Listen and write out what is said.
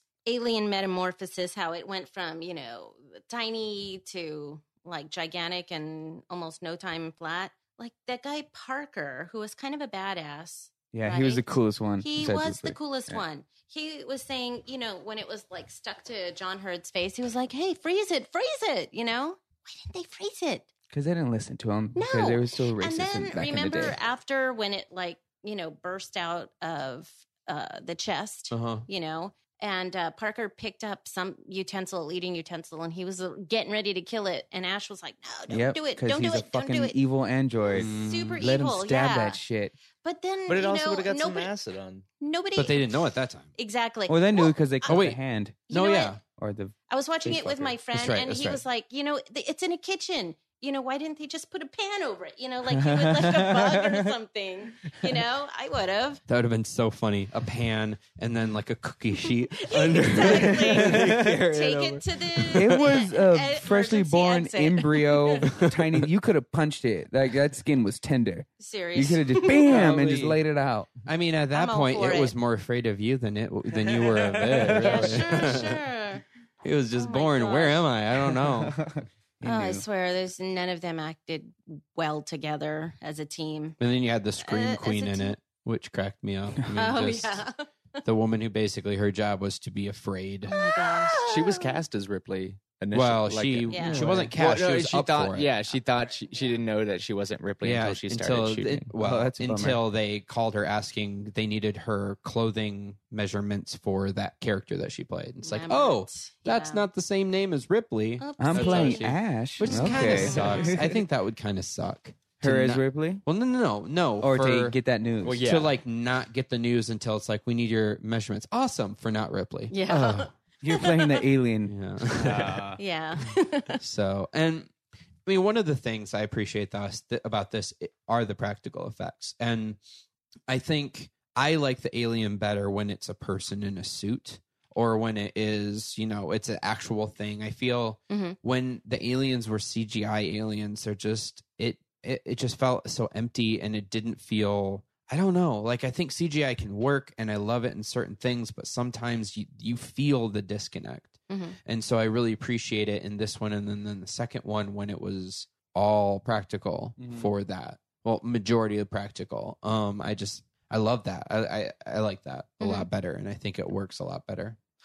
alien metamorphosis, how it went from, you know, tiny to like gigantic and almost no time flat. Like that guy Parker, who was kind of a badass, Yeah, he was the Right. coolest one. He besides was the Rupert. coolest Yeah. one. He was saying, you know, when it was like stuck to John Hurd's face, he was like, "Hey, freeze it, freeze it!" You know, why didn't they freeze it? Because they didn't listen to him. No, Because they were still racist and then in, back remember uh, in the day. after when it like you know burst out of uh, the Uh-huh. chest, Uh huh. you know, and uh, Parker picked up some utensil, eating utensil, and he was uh, getting ready to kill it, and Ash was like, "No, don't yep, do it, because don't he's do a it, don't fucking e-, do it." evil android. Super Let evil, him stab yeah. that shit. But then, But it you also know, would have got nobody, some acid on. nobody, But they didn't know at that time. exactly. Well, they knew Well, because they cut Oh, the wait. hand you no, know yeah. what? or the. I was watching Face it with fucker. my friend, right, and that's he right. was like, "You know, th- it's in a kitchen. You know, why didn't they just put a pan over it? You know, like he would lift a bug or something. You know, I would have." That would have been so funny. A pan and then like a cookie sheet under Exactly. Take it to the. e-, It was a emergency freshly born exit. embryo, tiny. You could have punched it. Like that skin was tender. You Serious. could have just bam and just Probably. laid it out. I mean, at that I'm all point, for it, it. was more afraid of you than it than you were of it. Yeah, really. sure, sure. It was just Oh my born. Where gosh. am I? I don't know. He oh, I knew. swear, there's none of them acted well together as a team. And then you had the Scream Uh, as Queen a in teen- it, which cracked me up. I mean, Oh just yeah. The woman who basically her job was to be afraid. Oh my gosh. She was cast as Ripley. Initially. Well, like- she Yeah. she wasn't Well, cast. no, she was up thought, for it. Yeah, she thought she, she didn't know that she wasn't Ripley Yeah, until she started shooting. it- well, Oh, that's a bummer. until they called her asking they needed her clothing measurements for that character that she played. It's like, oh, that's not the same name as Ripley, Oh, I'm That's playing how she- Ash, which kind of okay. sucks. I think that would kind of suck. to her as not- Ripley, Well, no, no, no, no. or for- to get that news. Well, yeah. to like not get the news until it's like we need your measurements. Awesome for not Ripley. Uh. Yeah. You're playing the alien. Yeah. yeah. so, and I mean, one of the things I appreciate thus th- about this are the practical effects, and I think I like the alien better when it's a person in a suit or when it is, you know, it's an actual thing. I feel Mhm. when the aliens were CGI aliens, they're just it, it it just felt so empty and it didn't feel I don't know. Like I think CGI can work and I love it in certain things, but sometimes you you feel the disconnect. Mhm. And so I really appreciate it in this one and then, then the second one when it was all practical Mhm. for that. Well, majority of practical. Um I just I love that. I I, I like that a lot better, and I think it works a lot better.